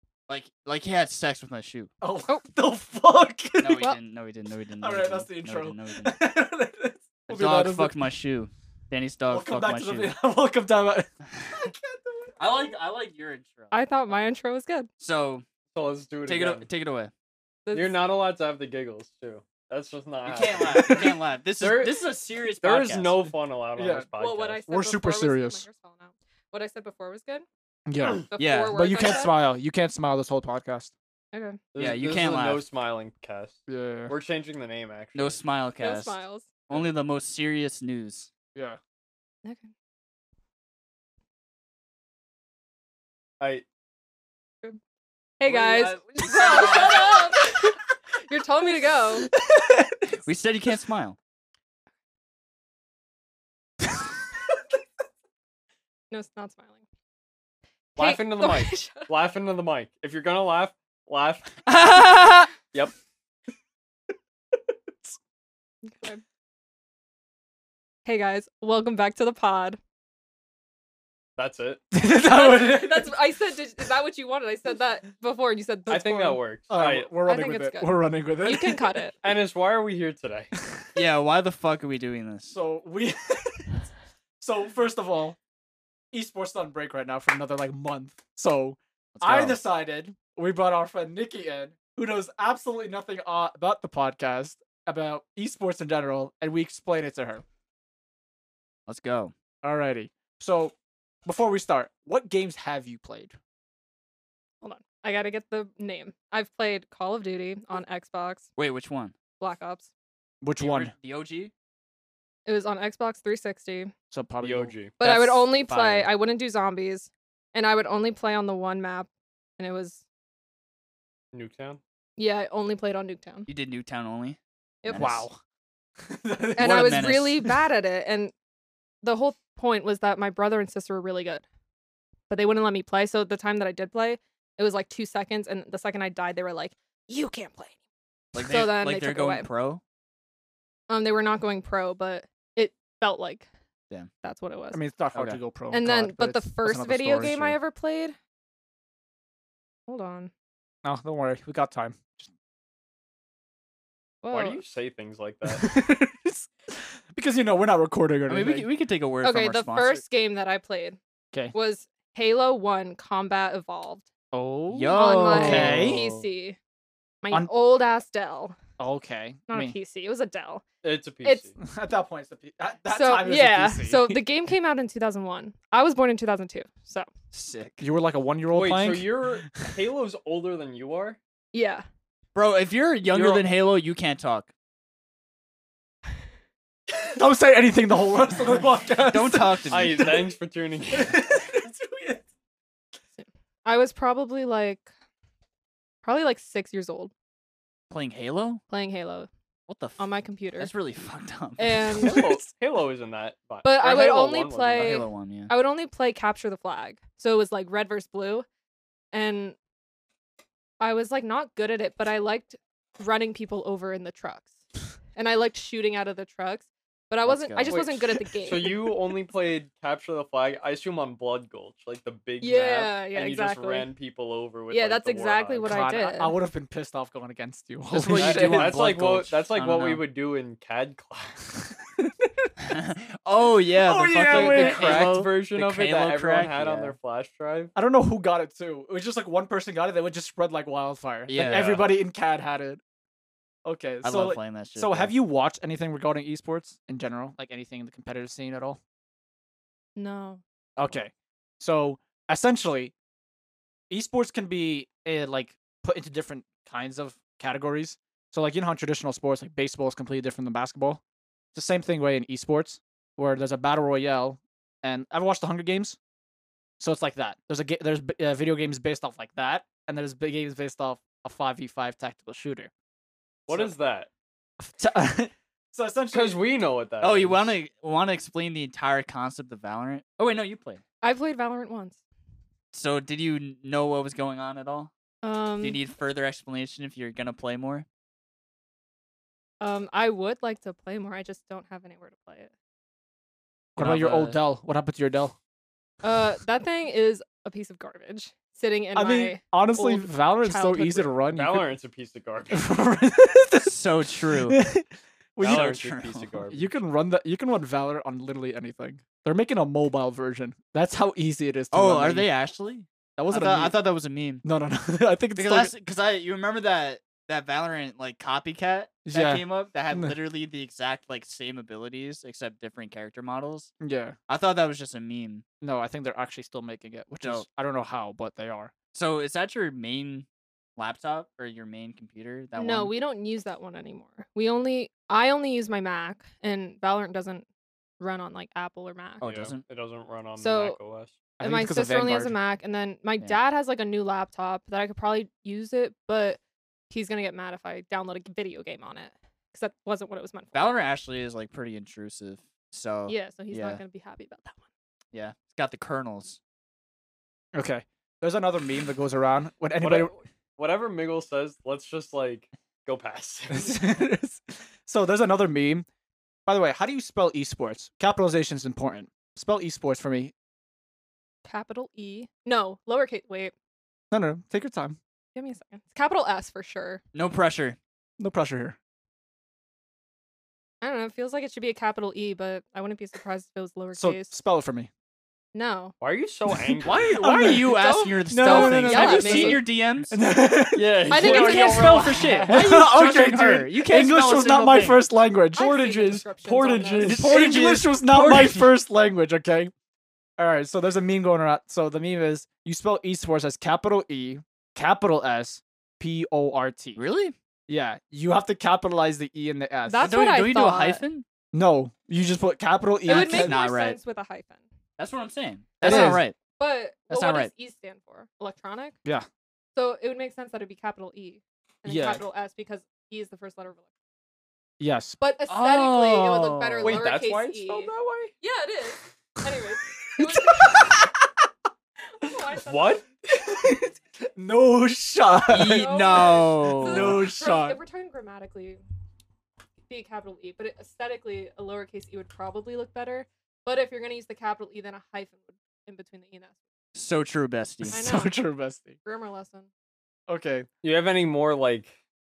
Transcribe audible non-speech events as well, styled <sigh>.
like like he had sex with my shoe. Oh, Oh. what the fuck! No, <laughs> he Well- didn't. No, he didn't. No, he didn't. No, All he right, didn't. that's the No, he intro. didn't. No, <laughs> he didn't. We'll The do that dog as fucked my shoe. Danny's dog Welcome fucked back my to shoe. the welcome down. I can't do it. I like I like your <laughs> intro. I thought my intro was good. so So let's do it take it again. o- take it away. You're That's- not allowed to have the giggles too. That's just not. You how- can't laugh. You can't laugh. This is There- this is a serious. There is podcast. no fun allowed on Yeah. this podcast. Well, what I said We're super before was- oh, my serious. hair's falling out. What I said before was good. <laughs> Yeah, The Yeah. four but you words I can't said? smile. You can't smile this whole podcast. Okay. This- Yeah, you this can't is a No laugh. smiling cast. Yeah, We're changing the name actually. no smile No cast. smiles. Only the most serious news. yeah. Okay. I. Hey We, guys. uh, we <laughs> just- Bro, shut up. <laughs> You're telling me <laughs> to go. We said you can't smile. No, it's not smiling. Laugh into the mic. shut up. Laugh into the mic. If you're gonna laugh, laugh. <laughs> <laughs> Okay. Hey guys, welcome back to the pod. That's it. <laughs> <laughs> That's, <laughs> that's- I said. Did, is that what you wanted? I said that before, and you said. I that's think that boring." works. All All right, right. we're I running think with it. it's good. We're running with it. <laughs> You can cut it. Ennis, why are we <laughs> here today? yeah. Why the fuck are we doing this? So we. <laughs> so first of all, esports is on break right now for another like month. So Let's I go. decided we brought our friend Nikki in, who knows absolutely nothing uh, about the podcast, about esports in general, and we explain it to her. Let's go. Alrighty. So before we start, what games have you played? Hold on. I gotta get the name. I've played Call of Duty on Xbox, Wait, which one? Black Ops. Which The ori- one? The OG. It was on Xbox 360. So probably The OG. But I would That's only play. fire. I wouldn't do zombies, and I would only play on the one map, and it was Nuketown. <laughs> yeah. I only played on Nuketown. You did Newtown only. Yep. Menace. Wow. and What I a was menace. really bad at it. And the whole point was that my brother and sister were really good, but they wouldn't let me play. So the time that I did play, it was like two seconds, and the second I died, they were like, "You can't play." Like So they, then like they they're took it going away. pro. Um, they were not going pro, but it felt like Damn. that's what it was. I mean, it's not hard Okay. to go pro. on and then, COD, but the it's- that's first another video story. game I ever played. Hold on. No, don't worry. We got time. Whoa. Why do you say things like <laughs> that? <laughs> because you know we're not recording or I mean, anything. we could, we could take a word okay, from our the sponsor. first game that I played 'Kay. was Halo 1 Combat Evolved Oh. Yo. on my Okay. PC. My Oh. On- old ass Dell. Okay. Not I mean, a PC, it was a Dell. It's a PC. <laughs> It's- at that point, it's a P- at that so, time, it was a yeah, PC. so the game came out in 2001. I was born in 2002. So, Sick, <laughs> you were like a one-year-old Wait, playing. so <laughs> you're Halo's older than you are? yeah. bro. If you're younger You're- than Halo, you can't talk. <laughs> Don't say anything the whole rest of <laughs> the podcast. Don't talk to me. I thanks for <laughs> tuning in. It's weird. I was probably like probably like 6 years old Playing Halo? playing Halo What the? F- on my computer. That's really <laughs> fucked up. And Halo, Halo isn't that. vi- But or I would Halo only 1 <laughs> wasn't The play- that- Halo one, <laughs> yeah. <laughs> I would only play capture the flag. So it was like red versus blue. And I was like not good at it, but I liked running people over in the trucks. And I liked shooting out of the trucks. But I Let's wasn't I go. just Wait, wasn't good at the game. <laughs> So you only played Capture the Flag, I assume on Blood Gulch, like the big map, Yeah, yeah, and you exactly. just ran people over with. Yeah, like, that's the exactly Warthog. what God, I did. I, would have been pissed off going against you. That's Holy what you That- shit. do on that's Blood like Gulch. what that's like I what don't we know. would do in <laughs> CAD class. <laughs> oh yeah, Oh, the yeah, fucking like the wait. cracked Halo- version the of it Halo that everyone crack, had on yeah. their flash drive. I don't know who got it too. It was just like one person got it. They would just spread like wildfire. Like, Yeah. everybody in CAD had it. Okay. I so love like, playing that shit. so bro. have you watched anything regarding esports in general? Like anything in the competitive scene at all? no. Okay. So essentially, esports can be uh, like put into different kinds of categories. So like you know how in traditional sports like baseball is completely different than basketball. It's the same thing way in esports where there's a battle royale. And ever watched the Hunger Games? So it's like that. There's a ga- there's b- uh, video games based off like that, and there's big games based off a five v five tactical shooter. What So- is that? So, so Because essentially, we know what <laughs> that. Oh, you is. want to want to explain the entire concept of Valorant? Oh wait, no, you played. I played Valorant once. So did you n- know what was going on at all? Um, Do you need further explanation if you're gonna play more? um I would like to play more. I just don't have anywhere to play it. What about your have old a- Dell? What happened to your Dell? Uh, that thing is a piece of garbage sitting in I my. mean, honestly, old Valorant's so childhood easy to run. you <laughs> could- Valorant's a piece of <laughs> garbage. so true. <laughs> well, you, Valorant. Valorant's a <laughs> piece of garbage. you can run that. You can run Valorant on literally anything. They're making a mobile version. That's how easy it is. To Oh, run are that they game. actually? I That wasn't. a thought, I meme. thought that was a meme. No, <laughs> no, no. I think it's Because still last, because I, you remember that that Valorant like copycat that Yeah. came up that had Mm. literally the exact like same abilities except different character models. good. yeah. I thought that was just a meme. No, I think they're actually still making it, which is Dope. I don't know how, but they are. So is that your main laptop or your main computer? That no, one? we don't use that one anymore. We only I only use my Mac, and Valorant doesn't run on like Apple or Mac. Oh, it doesn't? It doesn't run on So- Mac OS. I and think my it's 'cause of sister only has a Vanguard. Mac, and then my Yeah. dad has like a new laptop that I could probably use it, but he's gonna get mad if I download a g- video game on it because that wasn't what it was meant for. Valorant actually is like pretty intrusive. So yeah, Yeah, so he's yeah. not gonna be happy about that one. it's got the kernels. Okay. There's another meme that goes around when anybody. <laughs> Whatever, whatever Miggle says, let's just like go past. <laughs> <laughs> it. so there's another meme. By the way, how do you spell esports? Capitalization is important. Spell esports for me. Capital E, no lowercase. Wait, No, no, no, take your time. give me a second. It's capital S for sure. No pressure. No pressure here. I don't know. It feels like it should be a capital E, but I wouldn't be surprised if it was So lowercase. spell it for me. no, Why are you <laughs> so angry? Why, I'm why are not- you asking Oh, Don't- your no, spell no, no, things? no, Have no, you no. seen your DMs? <laughs> <laughs> Yeah, I think you yeah, can't yeah, it's don't spell know. for shit. Why are you okay, judging her? dude. You can't English spell a was not single my thing. first language. I've seen Portages, descriptions on those. portages. It's- Portages, English was not my portages. first language, okay? All right, so there's a meme going around. So the meme is you spell esports as capital E, capital S, P O R T. Really? Yeah, you have to capitalize the E and the S. That's don't what I don't you do a thought. hyphon? no, you just put capital E. it would that's make not more right. sense with a hyphen. That's what I'm saying. That That's not is. <laughs> right. But That's well, not what right. does E stand for? Electronic. Yeah. So it would make sense that it'd be capital E and then Yeah. capital S because E is the first letter of. elec- <laughs> E. yes. But aesthetically, it would look better Oh. Wait, lowercase that's why it's e. spelled that Yeah, it <laughs> is. Anyways, it would- <laughs> I don't know why I said way? What? no <laughs> shot. E- No. that. So no. this No is- shot. If we're talking grammatically, be a capital E, but it, aesthetically, a lowercase e would probably look better. But if you're gonna use the capital E, then a hyphen would in between the E and S. So true, bestie. I so know. true, bestie. Grammar lesson. Okay. You have any more like